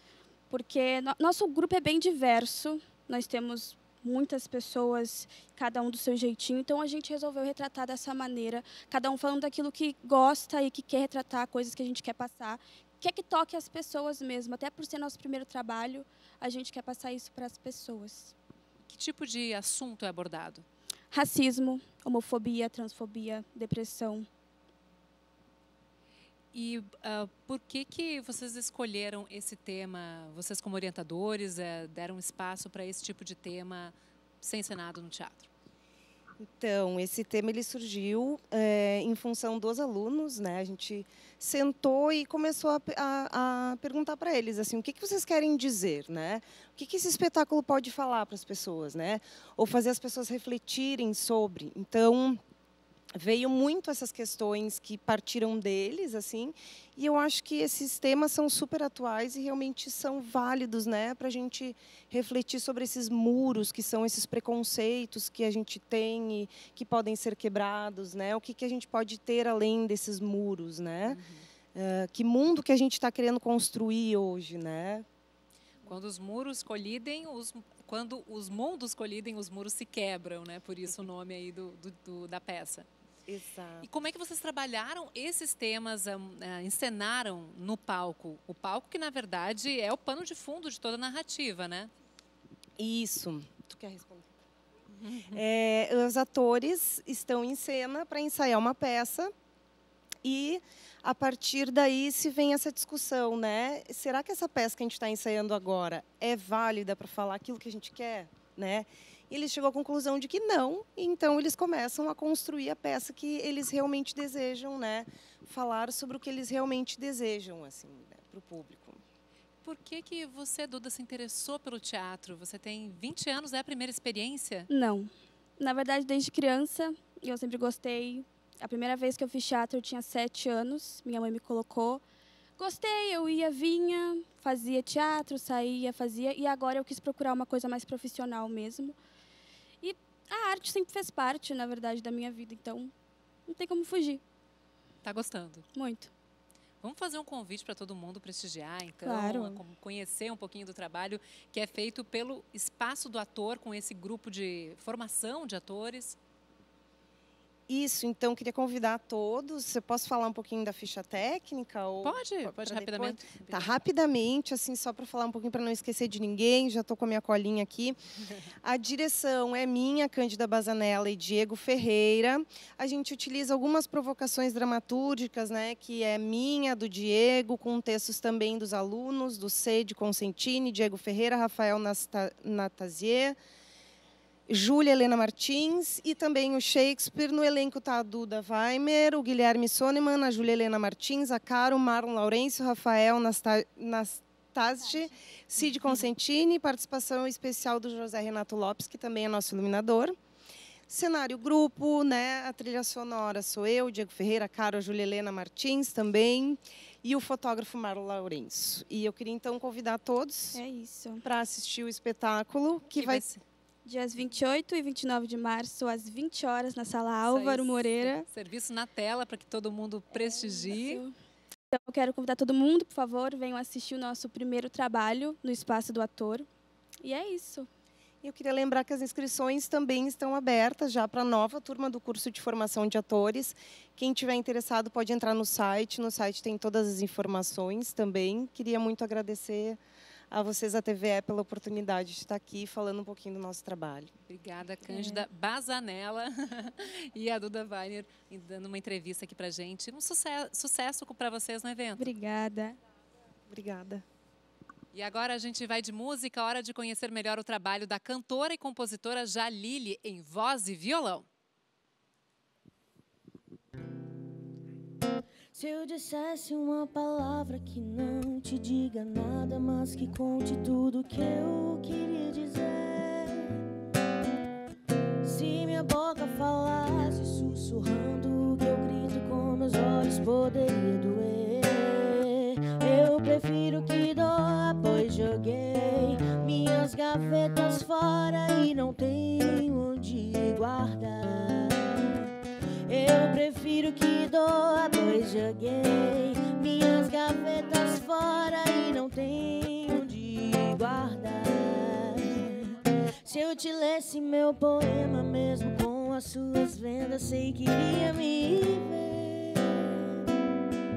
porque no, nosso grupo é bem diverso, nós temos muitas pessoas, cada um do seu jeitinho. Então a gente resolveu retratar dessa maneira, cada um falando daquilo que gosta e que quer retratar, coisas que a gente quer passar quer que toque as pessoas mesmo. Até por ser nosso primeiro trabalho, a gente quer passar isso para as pessoas. Que tipo de assunto é abordado? Racismo, homofobia, transfobia, depressão. E uh, por que que vocês escolheram esse tema? Vocês como orientadores uh, deram espaço para esse tipo de tema ser encenado no teatro? Então, esse tema ele surgiu é, em função dos alunos, né? A gente sentou e começou a, a, a perguntar para eles assim, o que, que vocês querem dizer, né? O que, que esse espetáculo pode falar para as pessoas, né? Ou fazer as pessoas refletirem sobre. Então, veio muito essas questões que partiram deles, assim, e eu acho que esses temas são super atuais e realmente são válidos, né, para a gente refletir sobre esses muros que são esses preconceitos que a gente tem e que podem ser quebrados, né, o que, que a gente pode ter além desses muros, né, uhum. uh, que mundo que a gente está querendo construir hoje, né? Quando os muros colidem, os, quando os mundos colidem, os muros se quebram, né? Por isso o nome aí do, do, do da peça. Exato. E como é que vocês trabalharam esses temas, um, uh, encenaram no palco? O palco que, na verdade, é o pano de fundo de toda a narrativa, né? Isso. Tu quer responder? É, os atores estão em cena para ensaiar uma peça e a partir daí se vem essa discussão, né? Será que essa peça que a gente está ensaiando agora é válida para falar aquilo que a gente quer, né? Ele chegou à conclusão de que não, então eles começam a construir a peça que eles realmente desejam, né? Falar sobre o que eles realmente desejam, assim, né? para o público. Por que, que você, Duda, se interessou pelo teatro? Você tem 20 anos, é a primeira experiência? Não. Na verdade, desde criança, eu sempre gostei. A primeira vez que eu fiz teatro, eu tinha 7 anos. Minha mãe me colocou. Gostei, eu ia, vinha, fazia teatro, saía, fazia. E agora eu quis procurar uma coisa mais profissional mesmo. A arte sempre fez parte, na verdade, da minha vida, então não tem como fugir. Tá gostando? Muito. Vamos fazer um convite para todo mundo prestigiar, então, Claro. conhecer um pouquinho do trabalho que é feito pelo Espaço do Ator, com esse grupo de formação de atores. Isso, então queria convidar todos. Eu posso falar um pouquinho da ficha técnica? Ou Pode, pode rapidamente. Tá, rapidamente, assim, só para falar um pouquinho, para não esquecer de ninguém, já estou com a minha colinha aqui. A direção é minha, Cândida Bazanella e Diego Ferreira. A gente utiliza algumas provocações dramatúrgicas, né, que é minha, do Diego, com textos também dos alunos, do C de Consentini, Diego Ferreira, Rafael Nasta- Natazier, Júlia Helena Martins e também o Shakespeare. No elenco está a Duda Weimer, o Guilherme Soneman, a Júlia Helena Martins, a Caro, Marlon Lourenço, Rafael Nasta- Nastase, Cid Consentini, participação especial do José Renato Lopes, que também é nosso iluminador. Cenário grupo, né? A trilha sonora sou eu, Diego Ferreira, a Caro, a Júlia Helena Martins também. E o fotógrafo Marlon Lourenço. E eu queria então convidar todos É para assistir o espetáculo que, vai ser Dias 28 e 29 de março, às 20 horas, na sala Álvaro Isso Moreira. Serviço na tela para que todo mundo prestigie. Isso. Então, eu quero convidar todo mundo, por favor, venham assistir o nosso primeiro trabalho no Espaço do Ator. E é isso. Eu queria lembrar que as inscrições também estão abertas já para a nova turma do curso de formação de atores. Quem tiver interessado pode entrar no site. No site tem todas as informações também. Queria muito agradecer a vocês, a TVE, pela oportunidade de estar aqui falando um pouquinho do nosso trabalho. Obrigada, Cândida Bazanella e a Duda Weiner dando uma entrevista aqui para gente. Um sucesso, sucesso para vocês no evento. Obrigada. Obrigada. E agora a gente vai de música, hora de conhecer melhor o trabalho da cantora e compositora Jalili em voz e violão. Se eu dissesse uma palavra que não te diga nada, mas que conte tudo que eu queria dizer. Se minha boca falasse sussurrando o que eu grito com meus olhos poderia doer. Eu prefiro que doa, pois joguei minhas gavetas fora e não tenho onde guardar. Eu prefiro que doa, pois joguei minhas gavetas fora e não tenho onde guardar. Se eu te lesse meu poema, mesmo com as suas vendas, sei que iria me ver.